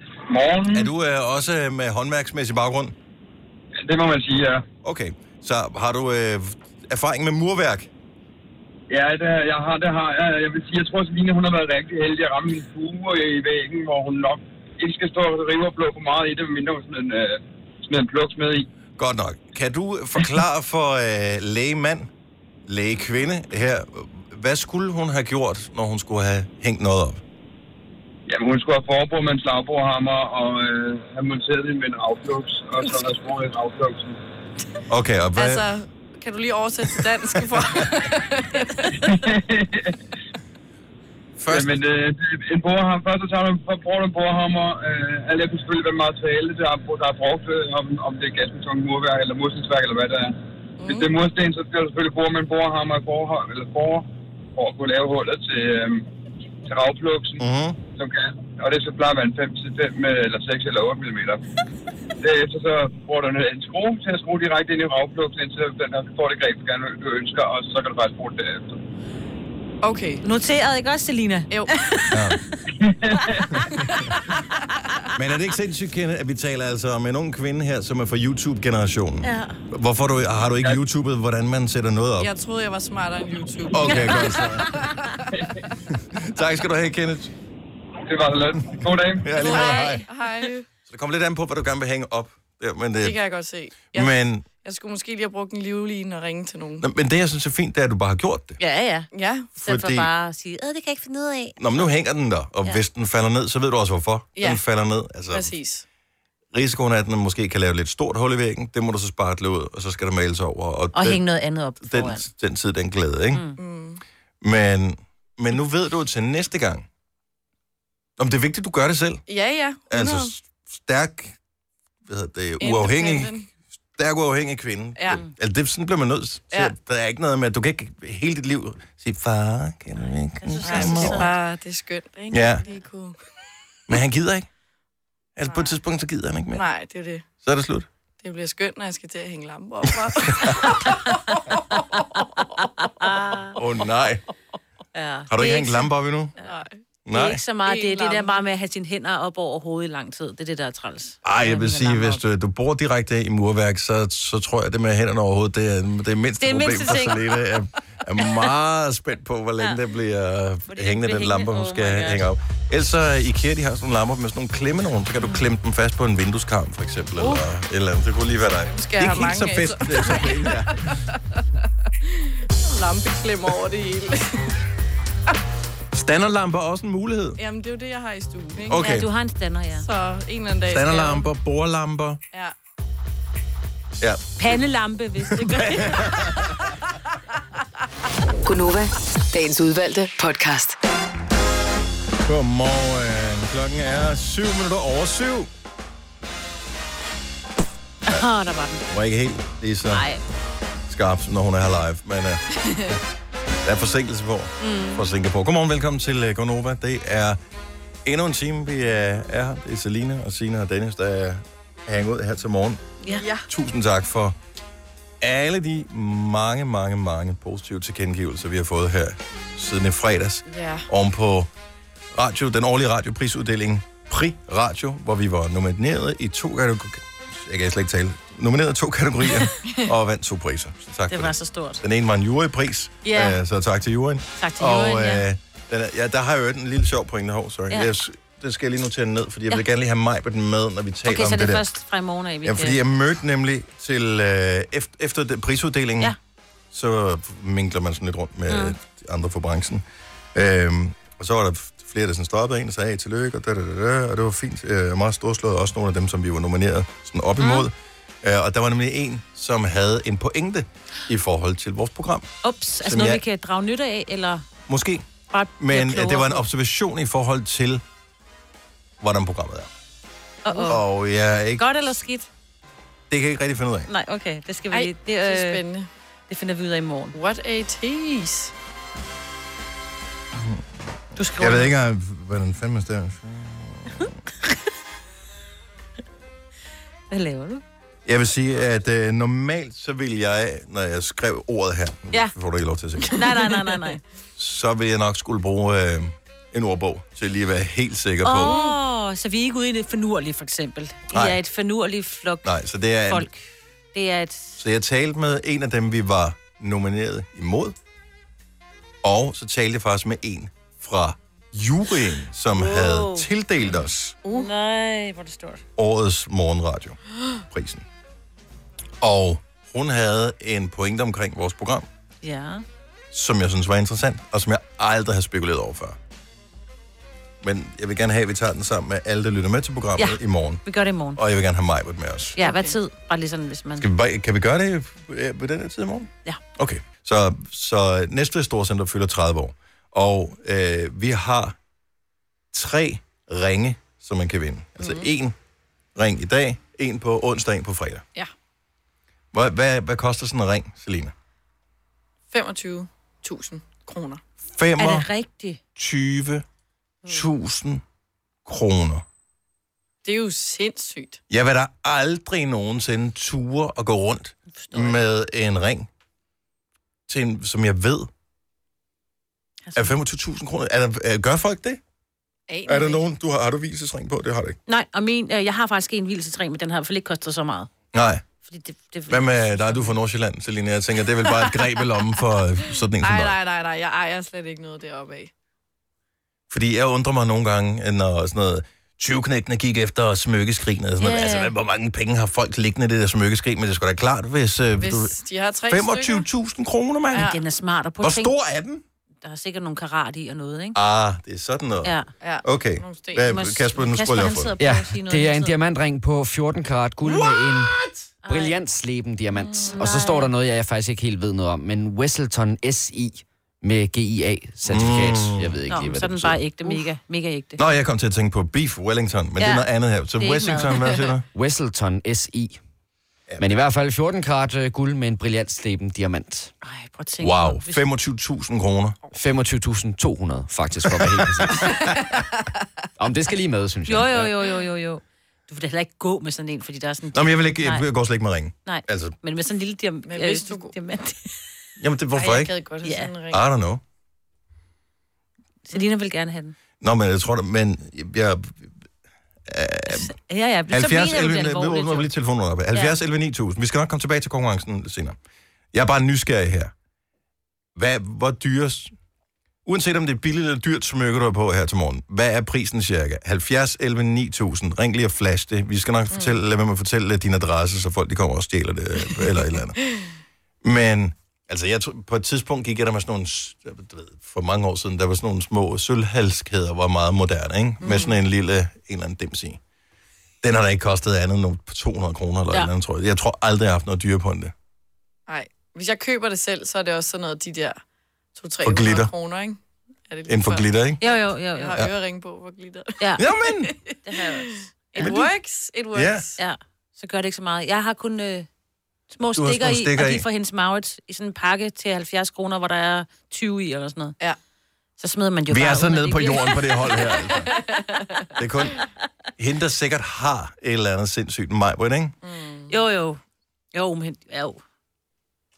Morgen. Er du øh, også med håndværksmæssig baggrund? Det må man sige, ja. Okay, så har du øh, erfaring med murværk? Ja, det, jeg har, det har jeg. Jeg vil sige, jeg tror, Selina, hun har været rigtig heldig at ramme en fuge i væggen, hvor hun nok ikke skal stå og rive og blå for meget i det, medmindre hun smider en, øh, smider en pluks med i. Godt nok. Kan du forklare for øh, lægemand, lægekvinde her, hvad skulle hun have gjort, når hun skulle have hængt noget op? Jamen, hun skulle have forbord med en slagbordhammer og øh, have monteret det med en afflux, og så have skruet en afflux. Okay, og hvad... altså, Kan du lige oversætte til dansk? For... Først. Jamen, øh, en boreham, først så tager man, så bruger du en borehammer, øh, alt efter selvfølgelig, hvad materiale der er, der er brugt, øh, om, om det er gasbeton, murværk eller murstensværk eller hvad det er. Mm. Hvis det er mursten, så skal du selvfølgelig bruge med en borehammer i forhånd, eller for, for at kunne lave hullet til, øh, til ravpluksen, mm. som kan. Og det så plejer at være en 5 til 5 øh, eller 6 eller 8 mm. Derefter så bruger du en, en skrue til at skrue direkte ind i ravpluksen, indtil den har, får det greb, du gerne du ønsker, og så kan du faktisk bruge det derefter. Okay. Noteret, ikke også, Selina? Jo. Men er det ikke sindssygt, Kenneth, at vi taler altså om en ung kvinde her, som er fra YouTube-generationen? ja. Hvorfor du, har du ikke YouTubet, hvordan man sætter noget op? Jeg troede, jeg var smartere end YouTube. Okay, godt så. Tak skal du have, Kenneth. Det var så lidt. God dag. Ja, lige måde, hej. Hej. Så det kommer lidt an på, hvad du gerne vil hænge op. Ja, men, det, Det kan jeg godt se. Jeg, Men- jeg skulle måske lige have brugt en livline og ringe til nogen. Nå, men det, jeg synes er fint, det er, at du bare har gjort det. Ja, ja. Ja. I stedet for Fordi- bare at sige, "Øh, det kan jeg ikke finde ud af. Nå, men nu hænger den der, Ja. og ja. hvis den falder ned, så ved du også, hvorfor Ja. ja. den falder ned. Altså, Præcis. risikoen er, at den måske kan lave et lidt stort hul i væggen. Det må du så spartle ud, og så skal der males over. Og, Og den, hænge noget andet op den, foran. den tid, den glæde, ikke? Mm. Men, men nu ved du til næste gang, om det er vigtigt, at du gør det selv. Ja, ja. 100. Altså s- stærk, hvad hedder det, uafhængig, stærk uafhængig kvinde. Ja. Altså, det, sådan bliver man nødt til. Ja. Ja. Der er ikke noget med, at du kan ikke hele dit liv sige, far, kan du ikke? Nej, men det er bare, det er skønt, ikke? Ja. Lige kunne... Men han gider ikke. Altså, på et tidspunkt, så gider han ikke mere. Nej, det er jo det. Så er det slut. Det bliver skønt, når jeg skal til at hænge lamper op. hva'? Åh, oh, nej. Ja. Har du Det ikke er hængt lampe op endnu? Nej. Det er Nej. ikke så meget det. En Det er det der lampe. bare med at have sine hænder op over hovedet i lang tid. Det er det, der er træls. Ej, jeg vil hænger sige, lampe hvis du, du bor direkte i murværk, så, så tror jeg, at det med hænderne overhovedet, det er det mindste Det er problem mindste for ting. Selene. Jeg er meget spændt på, hvor længe ja. det bliver hængende, den lampe, hun skal my God. hænge op. Ellers så i IKEA, de har sådan nogle lamper med sådan nogle klemme nogen, så kan du klemme dem fast på en vindueskarm, for eksempel, uh. eller et eller andet. Det kunne lige være dig. Skal jeg det er have ikke helt mange så fedt. af, Det er så pænt, ja. Lampeklem over det hele. Standerlamper er også en mulighed. Jamen, det er jo det, jeg har i stuen, ikke? Okay. Ja, du har en stander, ja. Så en eller anden dag... skal jeg- Standerlamper, bordlamper. Ja. Ja. Pandelampe, hvis det gør det. Gunova, dagens udvalgte podcast. Godmorgen. Klokken er 7 minutter over syv. Åh, oh, der var den. Hun er ikke helt lige så Nej. skarp, som når hun er her live, men uh, der er forsinkelse på Mm. fra Singapore. Godmorgen, velkommen til uh, Gonova. Det er endnu en time, vi uh, er her. Det er Selina og Sina og Dennis, der er hænger ud her til morgen. Ja. ja. Tusind tak for alle de mange, mange, mange positive tilkendegivelser, vi har fået her siden i fredags. Ja. Oven på radio, den årlige radioprisuddeling Pri Radio, hvor vi var nomineret i to kategorier. Jeg kan slet ikke tale. Nomineret i to kategorier og vandt to priser. Så tak Det for var det. så stort. Den ene var en jurypris, Ja. øh, så tak til juryen. Tak til juryen, og, øh, ja. den er, ja, der har jeg jo en lille sjov pointe. Hov, sorry. Ja. Ja. Jeg, s- det skal jeg lige notere ned, fordi jeg Ja. vil gerne lige have mig på den med, når vi taler Okay, om så det, det er der. først fra i morgen af, vi Ja, fordi jeg mødte nemlig til, øh, efter, efter den prisuddelingen, Ja. ja. så minkler man sådan lidt rundt med Mm. mm. andre fra branchen. Øhm, og så var der f- flere, der sådan stoppede en og sagde, hey, tillykke, og, da, da, da, da, og det var fint. Øh, meget storslået, også nogle af dem, som vi var nomineret sådan op imod. Mm. Øh, og der var nemlig en, som havde en pointe i forhold til vores program. Ups, altså Som noget, jeg- vi kan drage nytte af, eller Måske. bare... Men bliver øh, det var en klogere? observation i forhold til, hvordan programmet er. Åh, åh. Og jeg er ikke, Godt eller skidt? det kan jeg ikke rigtig finde ud af. Nej, okay, det skal vi Ej, lige... det er spændende. Det finder vi ud af i morgen. What a tease. Du skal Jeg ved ikke, øh, hvordan fanden det er. Hvad laver du? Jeg vil sige, at øh, normalt så vil jeg, når jeg skrev ordet her, Ja. det får du ikke lov til at se, Nej, nej, nej, nej, nej. så vil jeg nok skulle bruge øh, en ordbog til lige at være helt sikker på. Åh, oh, så vi er ikke ude i det fornurlige, for eksempel. I Nej. er et fornurligt flok Nej, så det er... En, folk. Det er et... så jeg talte med en af dem, vi var nomineret imod, og så talte jeg faktisk med en fra juryen, som Wow. wow. havde tildelt os Uh. Nej, hvor er det stort. årets morgenradioprisen. Og hun havde en pointe omkring vores program, Ja. som jeg synes var interessant, og som jeg aldrig har spekuleret over før. men jeg vil gerne have, at vi tager den sammen med alle, der lytter med til programmet Ja. i morgen. Vi gør det i morgen. Og jeg vil gerne have Majbert med os. Ja, hvad tid? Bare lige sådan, hvis man... Kan vi, bare- kan vi gøre det øh, på den her tid i morgen? Ja. Okay, så, så næste storcenter fylder 30 år. Og øh, vi har tre ringe, som man kan vinde. Altså Mhm. en ring i dag, en på onsdag, en på fredag. Ja. Hvad, hvad, hvad koster sådan en ring, Selina? 25.000 kroner. Femmer. Er det rigtigt? 20.000 kroner. Det er jo sindssygt. Jeg vil da aldrig nogensinde ture og gå rundt med en ring, til en, som jeg ved er 25.000 kroner. Er der, er- gør folk det? Amen. Er der nogen, du har, har du visesring på? Det har du ikke. Nej, og min, øh, jeg har faktisk en hvilsetræ, men den har i hvert fald ikke kostet så meget. Nej. Fordi det, det, Hvad med dig, du er fra Nordsjælland, Selina? Jeg tænker, det er vel bare et greb i lommen for øh, sådan en som Nej, dig. nej, nej, nej. Jeg ejer slet ikke noget deroppe af. Fordi jeg undrer mig nogle gange, når sådan noget... 20 gik efter smykkeskrinet. og Sådan Ja, yeah. ja. Altså, hvad- hvor mange penge har folk liggende i det der smykkeskrin? Men det er sgu da klart, hvis... Øh, Hvis du... de har tre 25.000 kroner, mand. Ja. Den er smart. Og på Hvor stor er den? Der er sikkert nogle karat i og noget, ikke? Ah, det er sådan noget. Ja. ja. Okay. Hvad, Kasper, nu skulle jeg få det. Ja, sige noget det er hele en diamantring på 14 karat guld What? med en brillantsleben diamant. Mm, og så står der noget, jeg faktisk ikke helt ved noget om, men Wesselton SI med GIA-certifikat. Mm. Jeg ved ikke Nå, lige, hvad så er den det betyder. bare ægte, mega, mega ægte. Nå, jeg kom til at tænke på Beef Wellington, men ja. det er Ja. noget andet her. Så Det er ikke Wellington, mad. hvad siger du? Wesselton SI. Men i hvert fald 14 karat øh, guld med en brillantsleben diamant. Ej, prøv at Wow, 25.000 kroner. 25.200 faktisk, for at være helt præcis. Om det skal lige med, synes jeg. Jo, jo, jo, jo, jo, jo. Du vil da heller ikke gå med sådan en, fordi der er sådan... Nå, men jeg vil ikke, Nej. jeg går slet ikke med ringe. Nej, Altså, men med sådan en lille diam- men hvis du... diamant. jamen det, hvorfor Ej, jeg ikke? gad godt have sådan en ring. I don't know. Selina vil gerne have den. Nå, men jeg tror da, men jeg... Ja, ja. 70, så mener du 11, det vi alvorligt, åbner jo. lige telefonen op. 70, 11, 9000. Vi skal nok komme tilbage til konkurrencen senere. Jeg er bare nysgerrig her. Hvad, hvor dyres... Uanset om det er billigt eller dyrt smykke, du har på her til morgen. Hvad er prisen cirka? 70, 11, 9000. Ring lige og flash det. Vi skal nok fortælle, lade være med at fortælle øh, din adresse, så folk de kommer og stjæler det, øh, eller et eller andet. Men, altså jeg tror, på et tidspunkt gik jeg der med sådan nogle, s- jeg ved, for mange år siden, der var sådan nogle små sølvhalskæder, var meget moderne, ikke? Mm. Med sådan en lille, en eller anden dims i. Den har da ikke kostet andet end nogle 200 kroner eller ja. Ja. et eller andet, tror jeg. Jeg tror aldrig, jeg har haft noget dyre på end det. Nej. Hvis jeg køber det selv, så er det også sådan noget, de der For glitter. 200-300 kroner, ikke? Er det lige Inden for glitter, ikke? Jo, jo, jo. jo. Jeg har Ja. ørering på for glitter. Ja. Jamen! det har jeg også. It Men det- works, it works. Ja. ja, så gør det ikke så meget. Jeg har kun øh, små Du har stikker, små stikker i, og de i. er fra hendes Maurits i sådan en pakke til 70 kroner, hvor der er 20 i eller sådan noget. Ja. Så smider man jo Vi bare er så ud, når nede det på ikke virker. jorden på det hold her. Altså. Det er kun hende, der sikkert har et eller andet sindssygt mig, ikke? Jo, jo. Jo, men jo.